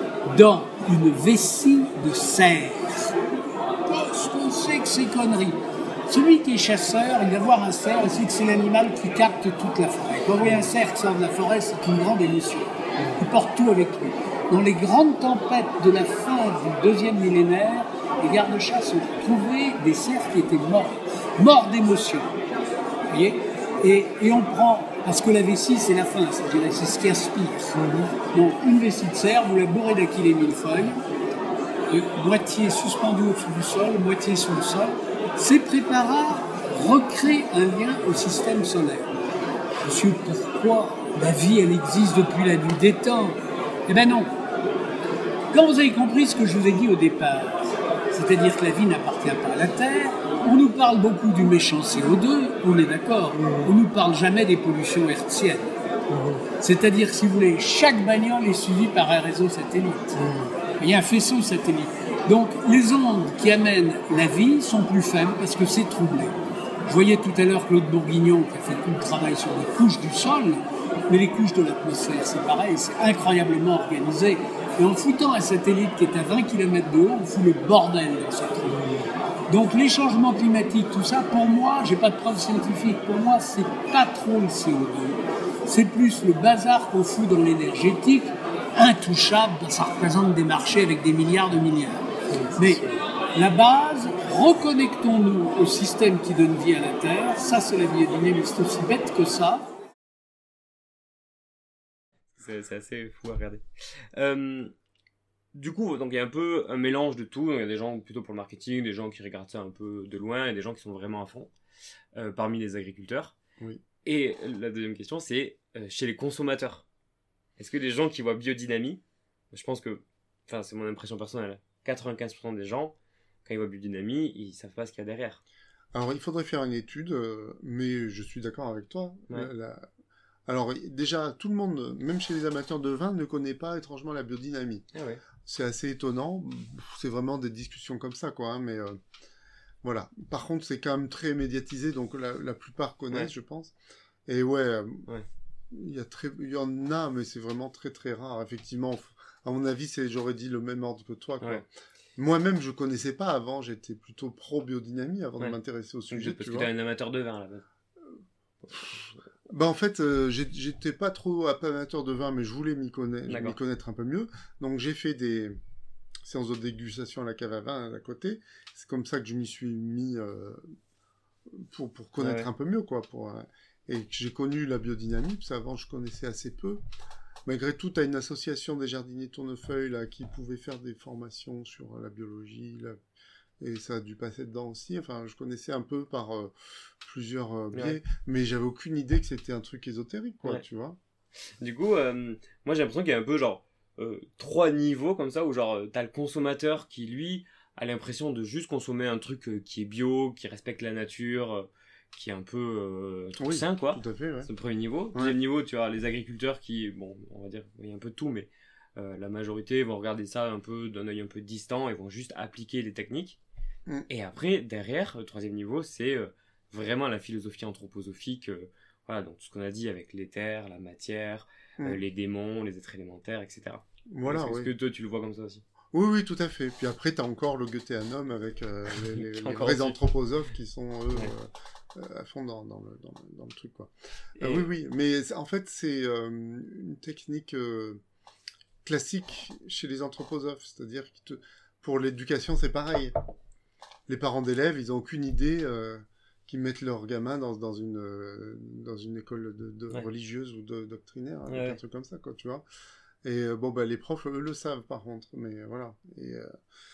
dans une vessie de cerf. Qu'est-ce que c'est que ces conneries Celui qui est chasseur, il va voir un cerf, il sait que c'est l'animal qui capte toute la forêt. Quand vous voyez un cerf qui sort de la forêt, c'est une grande émotion. Il porte tout avec lui. Dans les grandes tempêtes de la fin du deuxième millénaire, les gardes-chasse ont trouvé des cerfs qui étaient morts, morts d'émotion. Vous voyez? Et, et on prend, parce que la vessie, c'est la fin, c'est, ce qui aspire. Donc, une vessie de cerf, vous la bourrez d'achillée millefeuille, euh, moitié suspendu au-dessus du sol, moitié sous le sol. Ces préparats recréent un lien au système solaire. Monsieur, pourquoi la vie, elle existe depuis la nuit des temps? Eh bien non. Quand vous avez compris ce que je vous ai dit au départ, c'est-à-dire que la vie n'appartient pas à la Terre, on nous parle beaucoup du méchant CO2, on est d'accord, on nous parle jamais des pollutions hertziennes. C'est-à-dire, si vous voulez, chaque bagnole est suivie par un réseau satellite. Il y a un faisceau satellite. Donc, les ondes qui amènent la vie sont plus faibles parce que c'est troublé. Je voyais tout à l'heure Claude Bourguignon qui a fait tout le travail sur les couches du sol, mais les couches de l'atmosphère, c'est pareil, c'est incroyablement organisé. Et en foutant un satellite qui est à 20 km de haut, on fout le bordel dans cette truc. Donc les changements climatiques, tout ça, pour moi, j'ai pas de preuves scientifiques. Pour moi, c'est pas trop le CO2. C'est plus le bazar qu'on fout dans l'énergétique, intouchable, ça représente des marchés avec des milliards de milliards. Mais la base, reconnectons-nous au système qui donne vie à la Terre. Ça, c'est la biodynamie, c'est aussi bête que ça. C'est c'est assez fou à regarder. Euh, du coup, donc il y a un peu un mélange de tout. Il y a des gens plutôt pour le marketing, des gens qui regardent ça un peu de loin, et des gens qui sont vraiment à fond euh, parmi les agriculteurs. Oui. Et la deuxième question, c'est euh, chez les consommateurs. Est-ce que les gens qui voient biodynamie, je pense que, enfin c'est mon impression personnelle, 95% des gens, quand ils voient biodynamie, ils savent pas ce qu'il y a derrière. Alors, il faudrait faire une étude, euh, mais je suis d'accord avec toi. Ouais. La- la- Alors, déjà, tout le monde, même chez les amateurs de vin, ne connaît pas étrangement la biodynamie. Ah ouais. C'est assez étonnant. C'est vraiment des discussions comme ça, quoi. hein, mais euh, voilà. Par contre, c'est quand même très médiatisé, donc la, la plupart connaissent, Ouais. je pense. Et ouais, euh, Ouais. Il y a très, il y en a, mais c'est vraiment très très rare. Effectivement, à mon avis, c'est, j'aurais dit le même ordre que toi, quoi. Ouais. Moi-même, je connaissais pas avant. J'étais plutôt pro biodynamie avant Ouais. de m'intéresser au sujet. parce tu que t'es un amateur de vin là-bas. Bah en fait, euh, j'étais pas trop amateur de vin, mais je voulais m'y connaître, un peu mieux. Donc j'ai fait des séances de dégustation à la cave à vin à côté. C'est comme ça que je m'y suis mis euh, pour, pour connaître Ouais. un peu mieux, quoi. Pour, euh, et que j'ai connu la biodynamie, parce qu'avant je connaissais assez peu. Malgré tout, tu as une association des jardiniers tournefeuille là, qui pouvait faire des formations sur la biologie, la- et ça a dû passer dedans aussi. Enfin, je connaissais un peu par euh, plusieurs euh, biais, Ouais. mais j'avais aucune idée que c'était un truc ésotérique, quoi, Ouais. tu vois. Du coup, euh, moi j'ai l'impression qu'il y a un peu genre trois niveaux comme ça où genre t'as le consommateur qui lui a l'impression de juste consommer un truc qui est bio, qui respecte la nature, qui est un peu euh, truc Oui, sain quoi. Tout à fait, ouais. C'est le premier niveau. Deuxième niveau, tu as les agriculteurs qui, bon, on va dire, il y a un peu de tout, mais euh, la majorité vont regarder ça un peu d'un œil un peu distant et vont juste appliquer les techniques. Mm. Et après, derrière, le troisième niveau, c'est euh, vraiment la philosophie anthroposophique. euh, voilà, donc tout ce qu'on a dit avec l'éther, la matière, Mm. les démons, les êtres élémentaires, etc. Voilà, Est-ce que toi, tu le vois comme ça aussi? Oui, oui, tout à fait. Puis après, tu as encore le Goetheanum avec euh, les, les- les vrais anthroposophes qui sont, eux, Ouais. euh, à fond dans, dans le, dans, le- dans le truc, quoi. Et- Euh, oui, oui, mais en fait, c'est euh, une technique euh, classique chez les anthroposophes, c'est-à-dire que te- pour l'éducation, c'est pareil. Les parents d'élèves, ils ont aucune idée euh, qu'ils mettent leurs gamins dans, dans, une, euh, dans une école de, de Ouais. religieuse ou de doctrinaire, Ouais. un truc comme ça, quoi, tu vois. Et euh, bon, bah, les profs, eux, le savent, par contre, mais euh, voilà. Et, euh,